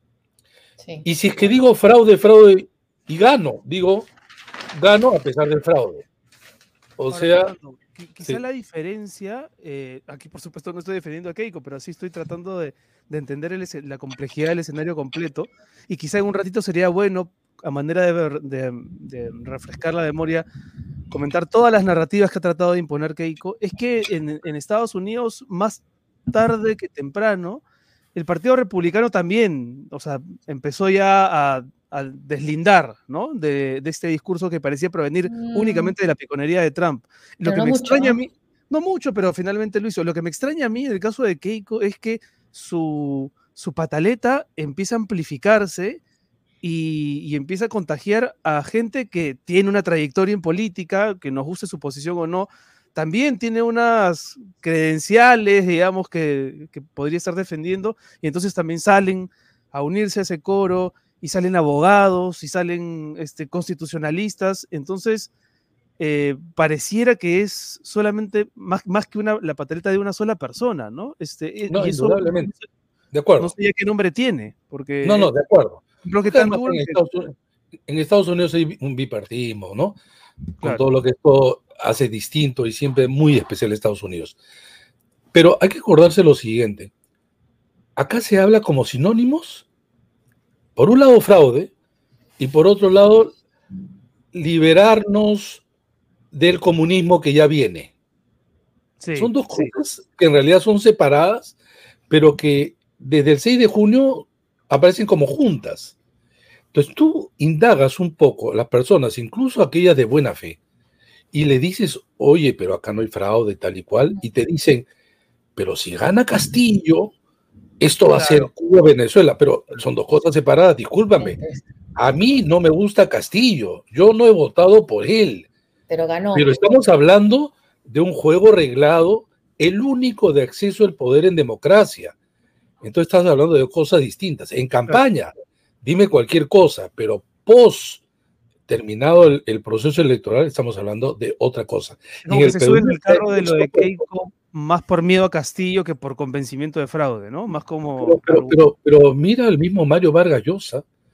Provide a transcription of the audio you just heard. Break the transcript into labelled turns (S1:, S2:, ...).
S1: sí.
S2: Y si es que digo fraude, fraude y gano, digo gano a pesar del fraude. O sea,
S3: quizá
S2: Sí.
S3: la diferencia, eh, aquí por supuesto no estoy defendiendo a Keiko, pero sí estoy tratando de, de entender el la complejidad del escenario completo. Y quizá en un ratito sería bueno, a manera de, ver- de- de refrescar la memoria, comentar todas las narrativas que ha tratado de imponer Keiko. Es que en, en Estados Unidos, más tarde que temprano, el Partido Republicano también, o sea, empezó ya a, a deslindar, ¿no? De, de este discurso que parecía provenir
S1: Mm.
S3: únicamente de la piconería de Trump. Lo
S1: Pero
S3: que
S1: no
S3: me
S1: mucho,
S3: extraña a mí, no mucho, pero finalmente lo hizo. Lo que me extraña a mí en el caso de Keiko es que su, su pataleta empieza a amplificarse y, y empieza a contagiar a gente que tiene una trayectoria en política, que nos guste su posición o no, también tiene unas credenciales, digamos, que, que podría estar defendiendo, y entonces también salen a unirse a ese coro, y salen abogados, y salen este, constitucionalistas, entonces eh, pareciera que es solamente más, más que una, la pataleta de una sola persona, ¿no? Este, eh,
S2: No,
S3: y eso
S2: indudablemente. De acuerdo.
S3: no sé ya qué nombre tiene, porque
S2: No, no, de acuerdo.
S3: creo que tan
S2: en, Estados Unidos, en Estados Unidos hay un bipartismo, ¿no? Con
S3: Claro.
S2: todo lo que esto hace distinto y siempre muy especial Estados Unidos. Pero hay que acordarse lo siguiente. Acá se habla como sinónimos, por un lado fraude y por otro lado liberarnos del comunismo que ya viene.
S3: sí,
S2: son dos
S3: sí.
S2: cosas que en realidad son separadas, pero que desde el 6 de junio aparecen como juntas. Entonces tú indagas un poco las personas, incluso aquellas de buena fe, y le dices, oye, pero acá no hay fraude tal y cual, y te dicen, pero si gana Castillo, esto va a ser. Cuba-Venezuela, pero son dos cosas separadas, discúlpame. A mí no me gusta Castillo, yo no he votado por él.
S1: Pero ganó.
S2: Pero estamos hablando de un juego reglado, el único de acceso al poder en democracia. Entonces estás hablando de cosas distintas. En campaña, dime cualquier cosa, pero post terminado el, el proceso electoral, estamos hablando de otra cosa. En
S3: que
S2: el
S3: se
S2: Perú
S3: sube en el carro de lo de Keiko más por miedo a Castillo que por convencimiento de fraude, ¿no? Más como...
S2: Pero, pero, pero, pero mira al mismo Mario Vargas Llosa,